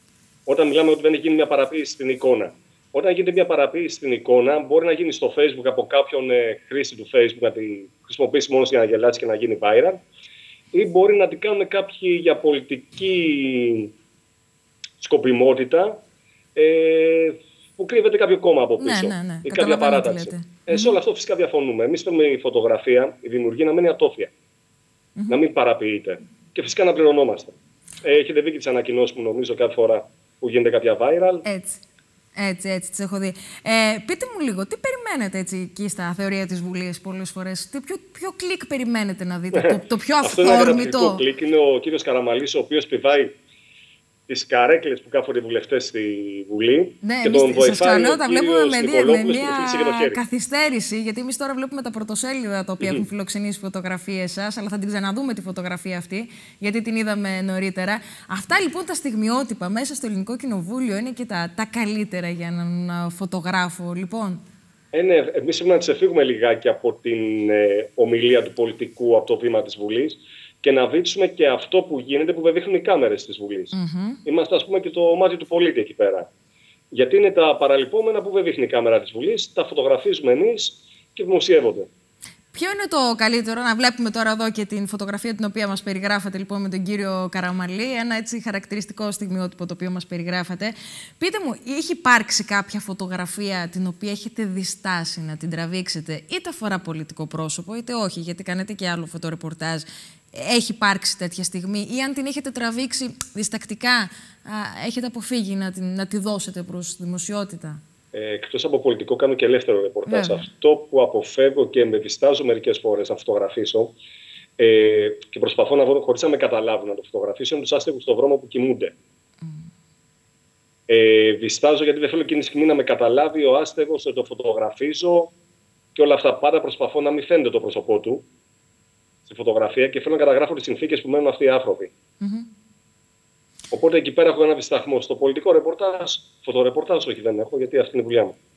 Όταν μιλάμε ότι δεν έχει γίνει μια παραποίηση στην εικόνα. Όταν γίνεται μια παραποίηση στην εικόνα, μπορεί να γίνει στο Facebook από κάποιον ε, χρήστη του Facebook να τη χρησιμοποιήσει μόνος για να γελάσει και να γίνει viral, ή μπορεί να την κάνουν κάποιοι για πολιτική σκοπιμότητα, ε, που κρύβεται κάποιο κόμμα από Ναι, πίσω ναι, ναι. ή κάποια Καταλαβαίνω τι παράταξη. λέτε. Ε, σε όλο αυτό φυσικά διαφωνούμε. Εμείς θέλουμε η φωτογραφία, η δημιουργία να μένει ατόφια. Να μην παραποιείται. Και φυσικά να πληρωνόμαστε. Ε, έχετε δει και τις ανακοινώσεις που νομίζω κάθε φορά που γίνεται κάποια viral. Έτσι. Έτσι, έτσι, τις έχω δει. Ε, πείτε μου λίγο, τι περιμένετε έτσι εκεί στα θεωρία της Βουλής πολλές φορές; Τι, ποιο, ποιο κλικ περιμένετε να δείτε, το, το πιο Αυτό είναι ένα αυθόρμητο; καταπληκτικό κλικ. Είναι ο κύριος Καραμαλής, ο οποίος πηδάει τις καρέκλες που κάθονται οι βουλευτές στη Βουλή Ναι, και εμείς τον σας βοηθάει καλώ, ο τα βλέπουμε κύριος με, δι- με Νικολόπουλος που του φίλησε και το μια χέρι. καθυστέρηση, γιατί εμείς τώρα βλέπουμε τα πρωτοσέλιδα τα οποία έχουν φιλοξενήσει φωτογραφίες σας, αλλά θα την ξαναδούμε τη φωτογραφία αυτή, γιατί την είδαμε νωρίτερα. Αυτά λοιπόν τα στιγμιότυπα μέσα στο Ελληνικό Κοινοβούλιο είναι και τα, τα καλύτερα για έναν α, φωτογράφο, λοιπόν. Ε, ναι, εμείς πρέπει να ξεφύγουμε λιγάκι από την ε, ομιλία του πολιτικού από το βήμα της Βουλής και να δείξουμε και αυτό που γίνεται που δεν δείχνουν οι κάμερες της βουλης Είμαστε ας πούμε και το μάτι του πολίτη εκεί πέρα. Γιατί είναι τα παραλυπόμενα που δεν δείχνει η κάμερα της Βουλής, τα φωτογραφίζουμε εμείς και δημοσιεύονται. Ποιο είναι το καλύτερο, να βλέπουμε τώρα εδώ και την φωτογραφία την οποία μας περιγράφατε λοιπόν με τον κύριο Καραμαλή, ένα έτσι χαρακτηριστικό στιγμιότυπο το οποίο μας περιγράφατε. Πείτε μου, έχει υπάρξει κάποια φωτογραφία την οποία έχετε διστάσει να την τραβήξετε, είτε αφορά πολιτικό πρόσωπο, είτε όχι, γιατί κάνετε και άλλο φωτορεπορτάζ. Έχει υπάρξει τέτοια στιγμή ή αν την έχετε τραβήξει διστακτικά, α, έχετε αποφύγει να, την, να τη δώσετε προς δημοσιότητα; Ε, Εκτός από πολιτικό, κάνω και ελεύθερο ρεπορτάζ. Βέβαια. Αυτό που αποφεύγω και με διστάζω μερικές φορές να φωτογραφίσω ε, και προσπαθώ να βρω χωρίς να με καταλάβουν να το φωτογραφίσω είναι τους άστεγους στον δρόμο που κοιμούνται. Ε, διστάζω γιατί δεν θέλω εκείνη τη στιγμή να με καταλάβει ο άστεγος, να το φωτογραφίζω και όλα αυτά. Πάντα προσπαθώ να μην φαίνεται το πρόσωπό του στη φωτογραφία και θέλω να καταγράφω τις συνθήκες που μένουν αυτοί οι άνθρωποι. Οπότε εκεί πέρα έχω ένα δισταγμό. Στο πολιτικό ρεπορτάζ, φωτορεπορτάζ όχι δεν έχω, γιατί αυτή είναι η δουλειά μου.